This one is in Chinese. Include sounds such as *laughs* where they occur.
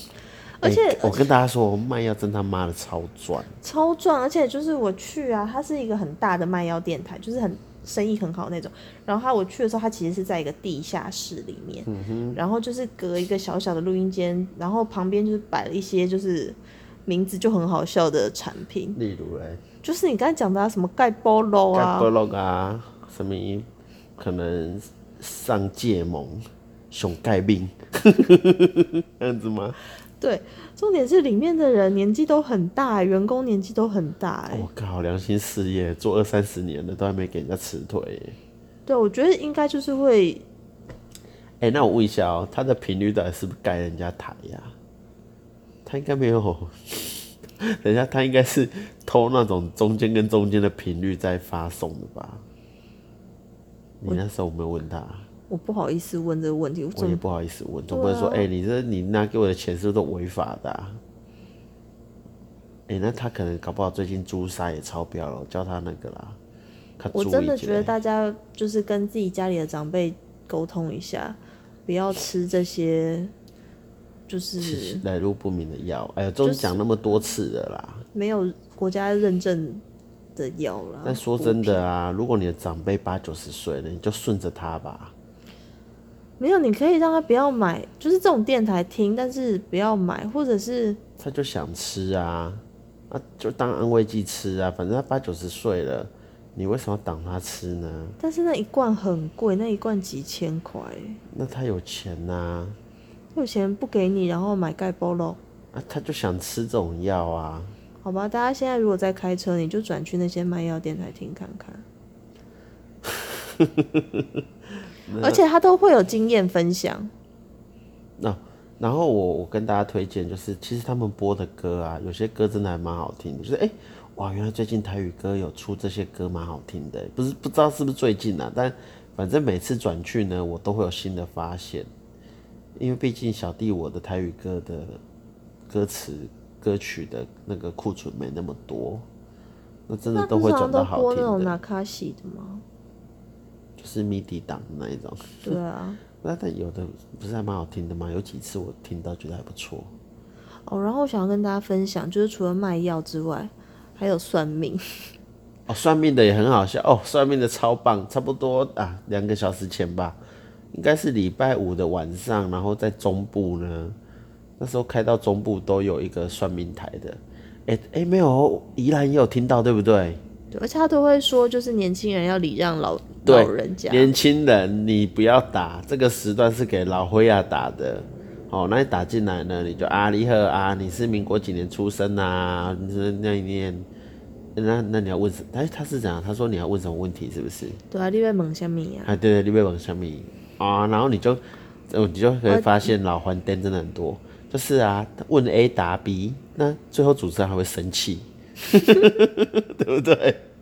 而且哎我跟大家说，我卖药真他妈的超赚。超赚，而且就是我去啊，它是一个很大的卖药电台，就是很生意很好那种。然后它我去的时候，它其实是在一个地下室里面，嗯然后就是隔一个小小的录音间，然后旁边就是摆了一些就是名字就很好笑的产品，例如嘞，就是你刚才讲的、啊、什么盖菠萝盖啊菠，萝啊，什么可能上界盟、熊盖病， *laughs* 这样子吗？对，重点是里面的人年纪都很大、员工年纪都很大、哎、我靠，良心事业做二三十年了，都还没给人家辞退耶。对，我觉得应该就是会哎、那我问一下哦、他的频率到底是不是盖人家台呀、他应该没有， *laughs* 等一下他应该是偷那种中间跟中间的频率在发送的吧？你那时候有没有问他？我不好意思问这个问题，我我怎也么啊不好意思问，总不能说，哎、你这你拿给我的钱是不是都违法的、啊？哎、那他可能搞不好最近朱砂也超标了，我叫他那个啦。较我注意真的一下觉得大家就是跟自己家里的长辈沟通一下，不要吃这些，就是来路不明的药，哎呀，终于讲那么多次了啦。没有国家认证的药啦。但说真的啊，如果你的长辈八九十岁了，你就顺着他吧。没有，你可以让他不要买，就是这种电台听，但是不要买，或者是他就想吃啊，那就当安慰剂吃啊，反正他八九十岁了，你为什么要挡他吃呢？但是那一罐很贵，那一罐几千块，那他有钱呐、有钱不给你，然后买盖包喽。啊，他就想吃这种药啊。好吧，大家现在如果在开车，你就转去那些卖药电台听看看。 *laughs* 而且他都会有经验分享，然后我我跟大家推荐，就是其实他们播的歌啊，有些歌真的还蛮好听的，就是哎、哇，原来最近台语歌有出这些歌蛮好听的，不是不知道是不是最近啊，但反正每次转去呢，我都会有新的发现，因为毕竟小弟我的台语歌的歌词歌曲的那个库存没那么多，那真的那都通会常转都到好播那听种的，拿卡西的 *laughs* 吗？就是 MIDI 档的那一种。对啊，那但有的不是还蛮好听的吗？有几次我听到觉得还不错。哦，然后我想要跟大家分享，就是除了卖药之外，还有算命。哦，算命的也很好笑哦，算命的超棒，差不多啊两个小时前吧，应该是礼拜五的晚上，然后在中部呢，那时候开到中部都有一个算命台的，哎、哎、没有哦，宜兰也有听到对不对？对，而且他都会说，就是年轻人要礼让老对老人家。年轻人，你不要打，这个时段是给老灰啊打的。哦，那你打进来呢，你就啊，你好啊，你是民国几年出生啊？你是那一年，那那你要问什？哎，他是讲，他说你要问什么问题，是不是？对啊，另外猛虾米啊，啊，对对，你被往下面移啊，然后你就，呃你就会发现老还灯真的很多，就是啊，问 A 答 B，那最后主持人还会生气， *laughs* 对不对？